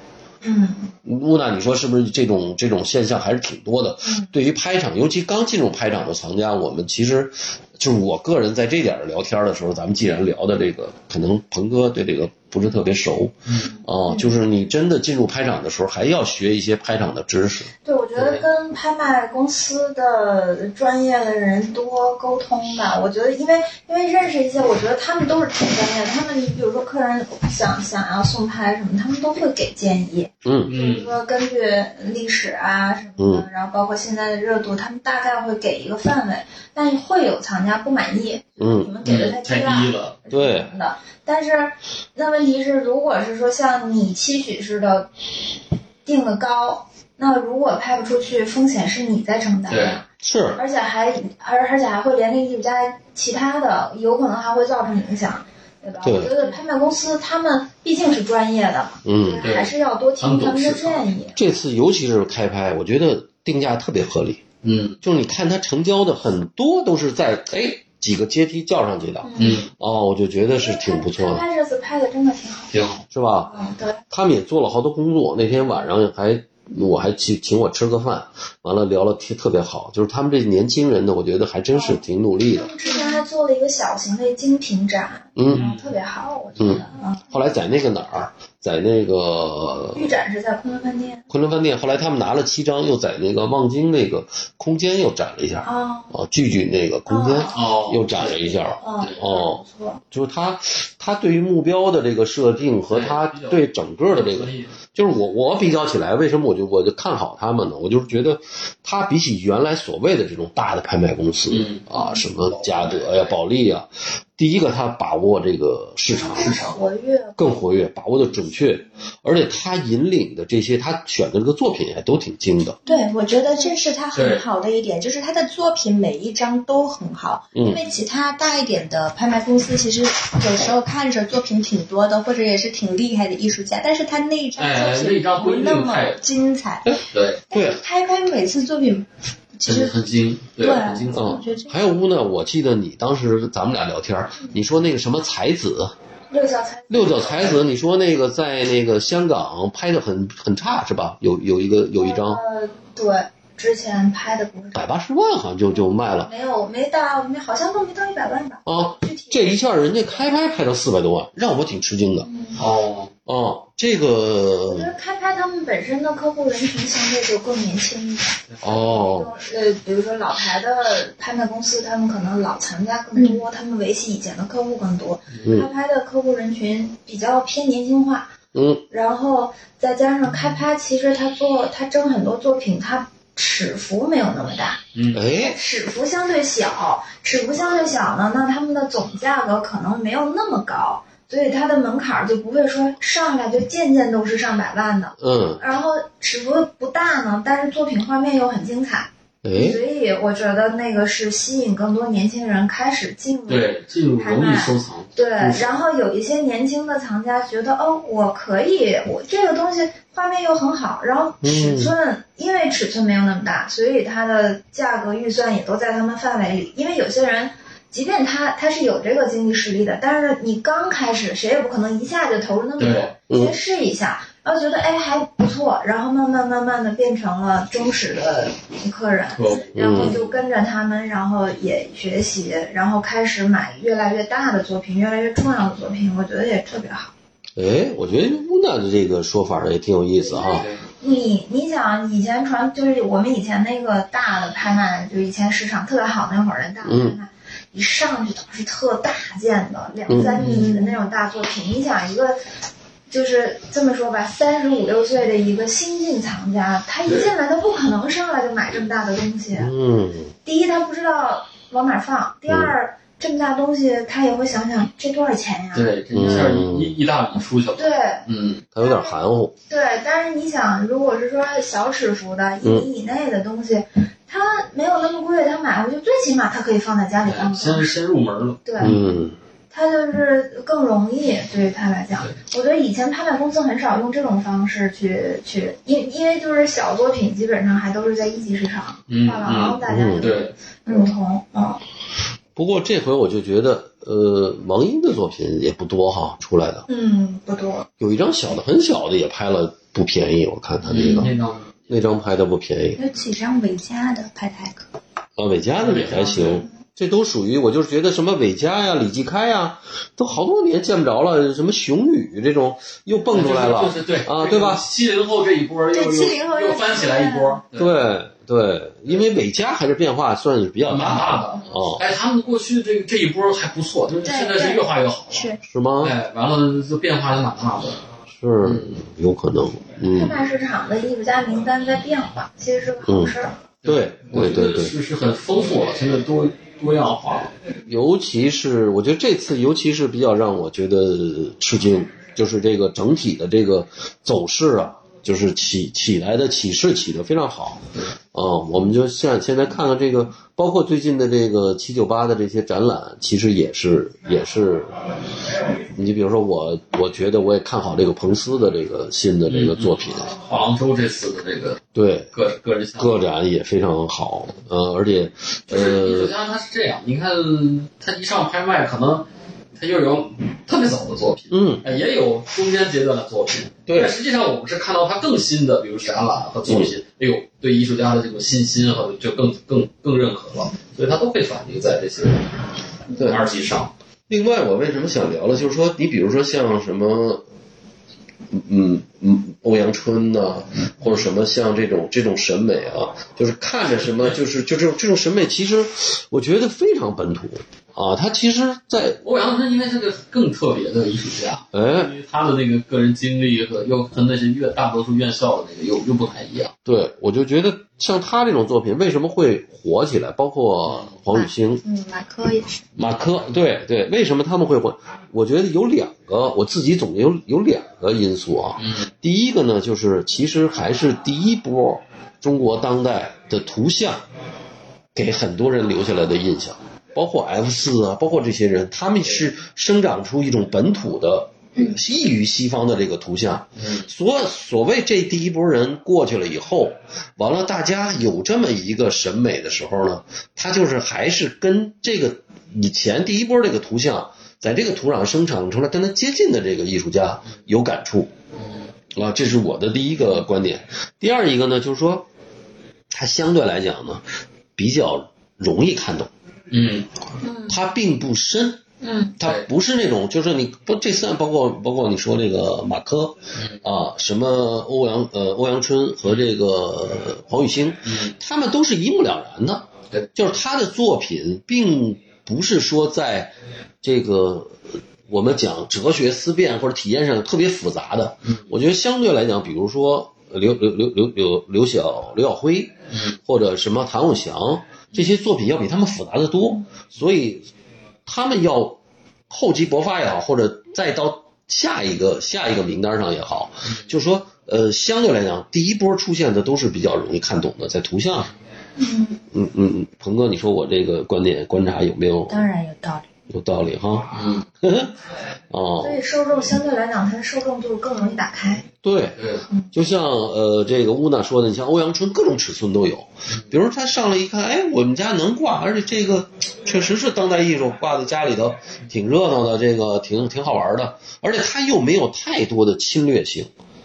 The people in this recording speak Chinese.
嗯，乌娜，你说是不是这种这种现象还是挺多的？嗯对于拍场，尤其刚进入拍场的藏家，我们其实就是我个人在这点儿聊天的时候，咱们既然聊的这个，可能鹏哥对这个不是特别熟，嗯哦、就是你真的进入拍场的时候，还要学一些拍场的知识。对，我觉得跟拍卖公司的专业的人多沟通吧。我觉得，因为因为认识一些，我觉得他们都是挺专业的。他们，你比如说客人想想要送拍什么，他们都会给建议，嗯比如嗯，说根据历史啊什么的，然后包括现在的热度，他们大概会给一个范围。但是会有藏家不满意，嗯你们给的嗯太低太了低。了，对什么的。但是，那问题是，如果是说像你期许似的定的高，那如果拍不出去，风险是你在承担对的，是，而且还而而且还会连累艺术家其他的，有可能还会造成影响。对吧？对我觉得拍卖公司他们毕竟是专业的，嗯，就是还是要多听对他们的他们建议。这次尤其是开拍，我觉得定价特别合理。嗯就是你看它成交的很多都是在哎几个阶梯叫上去的，嗯，哦，我就觉得是挺不错他的，嗯拍这次拍的真的挺好。挺好，是吧？嗯，对，他们也做了好多工作，那天晚上还。我还请请我吃个饭，完了聊了特特别好，就是他们这年轻人呢，我觉得还真是挺努力他的。们之前还做了一个小型的精品展，嗯，然后特别好，我觉得。嗯后来在那个哪儿，在那个预展是在昆仑饭店昆仑饭店，后来他们拿了七张，又在那个望京那个空间又展了一下，啊，啊，聚聚那个空间哦哦，又展了一下，嗯，哦不错，就是他他对于目标的这个设定和他对比较对整个的这个所，以就是我我比较起来，为什么我就我就看好他们呢？我就是觉得他比起原来所谓的这种大的拍卖公司、嗯啊，什么嘉德呀、保利呀，第一个他把握这个市场。场活跃，更活跃，把握的准确，而且他引领的这些，他选的这个作品也都挺精的。对，我觉得这是他对很好的一点，就是他的作品每一张都很好。嗯因为其他大一点的拍卖公司，其实有时候看着作品挺多的，或者也是挺厉害的艺术家，但是他那一张哎作那一品张不不一定那么太精彩。哎对，但对是，拍拍每次作品，其很实很精，对，对很精彩。我嗯觉得这，还有乌呢，我记得你当时咱们俩聊天儿，你说那个什么才子，六小才六角才子，你说那个在那个香港拍的很很差是吧？有有一个有一张呃，对，之前拍的不是百八十万，好像就就卖了没有没到没好像都没到一百万吧，啊。具体这一下人家开拍拍到四百多万，让我挺吃惊的嗯。哦，啊。这我个觉得开拍他们本身的客户人群相对就更年轻一点。哦，呃，比如说老牌的拍卖公司，他们可能老藏家更多，他们维系以前的客户更多。嗯开拍的客户人群比较偏年轻化，嗯然后再加上开拍，其实他做他争很多作品，他尺幅没有那么大，嗯，哎尺幅相对小，尺幅相对小呢，那他们的总价格可能没有那么高，所以它的门槛儿就不会说上来就件件都是上百万的。嗯然后尺幅不大呢，但是作品画面又很精彩。哎所以我觉得那个是吸引更多年轻人开始进入。对，进入容易收藏，对嗯然后有一些年轻的藏家觉得，哦，我可以，我这个东西画面又很好，然后尺寸、因为尺寸没有那么大，所以它的价格预算也都在他们范围里。因为有些人，即便他他是有这个经济实力的，但是你刚开始，谁也不可能一下就投入那么对嗯多，先试一下。然后觉得哎还不错，然后慢慢慢慢的变成了忠实的客人，我嗯然后就跟着他们，然后也学习，然后开始买越来越大的作品，越来越重要的作品，我觉得也特别好。哎，我觉得乌娜的这个说法也挺有意思啊。对你你想以前传就是我们以前那个大的拍卖，就以前市场特别好那会儿的大的拍卖，一上去都是特大件的，两三米的那种大作品。你想一个。就是这么说吧，三十五六岁的一个新晋藏家，他一进来，他不可能上来就买这么大的东西。嗯第一，他不知道往哪儿放；第二，这么大东西，他也会想想这多少钱呀？对，这一下嗯一一大笔出去了，对嗯，它有点含糊。对但是你想，如果是说小尺幅的嗯一米以内的东西，它没有那么贵，他买回去最起码他可以放在家里办哎先是先入门了，对，嗯它就是更容易对于他来讲。我觉得以前拍卖公司很少用这种方式去去，因因为就是小作品基本上还都是在一级市场嗯画廊，嗯，大家嗯对，有同啊，不过这回我就觉得，呃，王英的作品也不多哈，出来的嗯，不多，有一张小的很小的也拍了不便宜，我看他那嗯个、那张那张拍的不便宜，有几张维嘉的拍拍课，啊，伟嘉的也还行，这都属于我就是觉得什么伟嘉呀、李继开呀，都好多年见不着了，什么熊女这种又蹦出来了，就是就是对啊对吧七零后这一波又对又70后又又翻起来一波，对对，因为伟嘉还是变化算是比较蛮大大的，的。哦，哎，他们过去这这一波还不错，就是对现在是越画越好。是是吗？哎，完了这变化也蛮大的。是有可能，拍嗯，卖市场的艺术家名单在变化，其实是个好事儿。对我对觉得对对。是是很丰富了，现在多多样化了。尤其是我觉得这次，尤其是比较让我觉得吃惊，就是这个整体的这个走势啊，就是起起来的起势起得非常好。啊、我们就现现在看看这个，包括最近的这个七九八的这些展览，其实也是也是，你比如说我，我觉得我也看好这个彭斯的这个新的这个作品，画廊周这次的这个对。个个人项目个展也非常好，呃，而且，就是艺术呃，家他是这样，你看他一上拍卖，可能他又有特别早的作品，嗯，哎也有中间阶段的作品，对但实际上我们是看到他更新的，比如展览和作嗯品，哎呦，对艺术家的这种信心和就更更更认可了，所以他都会反映在这些对二级上。另外，我为什么想聊了？就是说，你比如说像什么嗯嗯欧阳春呐、或者什么像这种这种审美啊，就是看着什么就是就这种这种审美，其实我觉得非常本土啊，它其实在欧阳春应该是个更特别的艺术家，哎因为他的那个个人经历和又和那些院大多数院校的那个又又不太一样。对，我就觉得像他这种作品为什么会火起来？包括黄雨荨、嗯，马克也是，马克，对对，为什么他们会火？我觉得有两个，我自己总结有有两个因素啊。嗯第一个呢，就是其实还是第一波中国当代的图像给很多人留下来的印象，包括 F 四啊，包括这些人，他们是生长出一种本土的。异于西方的这个图像，嗯，所所谓这第一波人过去了以后，完了大家有这么一个审美的时候呢，他就是还是跟这个以前第一波这个图像，在这个土壤生长出来跟他接近的这个艺术家有感触啊，这是我的第一个观点。第二一个呢，就是说，它相对来讲呢，比较容易看懂，嗯嗯它并不深。嗯它对不是那种，就是你不这三包括包括你说这个马科嗯啊，什么欧阳呃欧阳春和这个呃黄雨荨，嗯他们都是一目了然的，对，就是他的作品并不是说在这个呃我们讲哲学思辨或者体验上特别复杂的，嗯我觉得相对来讲，比如说呃刘刘刘刘刘刘晓刘晓辉，嗯或者什么谭咏祥这些作品要比他们复杂的多，所以他们要厚积薄发也好，或者再到下一个下一个名单上也好，就是说呃，相对来讲，第一波出现的都是比较容易看懂的，在图像上。嗯，嗯嗯，鹏哥，你说我这个观点观察有没有当然有道理。有道理哈？嗯，哦所，以受众相对来讲，它的受众就更容易打开。对，对，就像呃，这个乌娜说的，你像欧阳春各种尺寸都有，比如他上来一看，哎，我们家能挂，而且这个确实是当代艺术，挂在家里头挺热闹的，这个挺挺好玩的，而且他又没有太多的侵略性。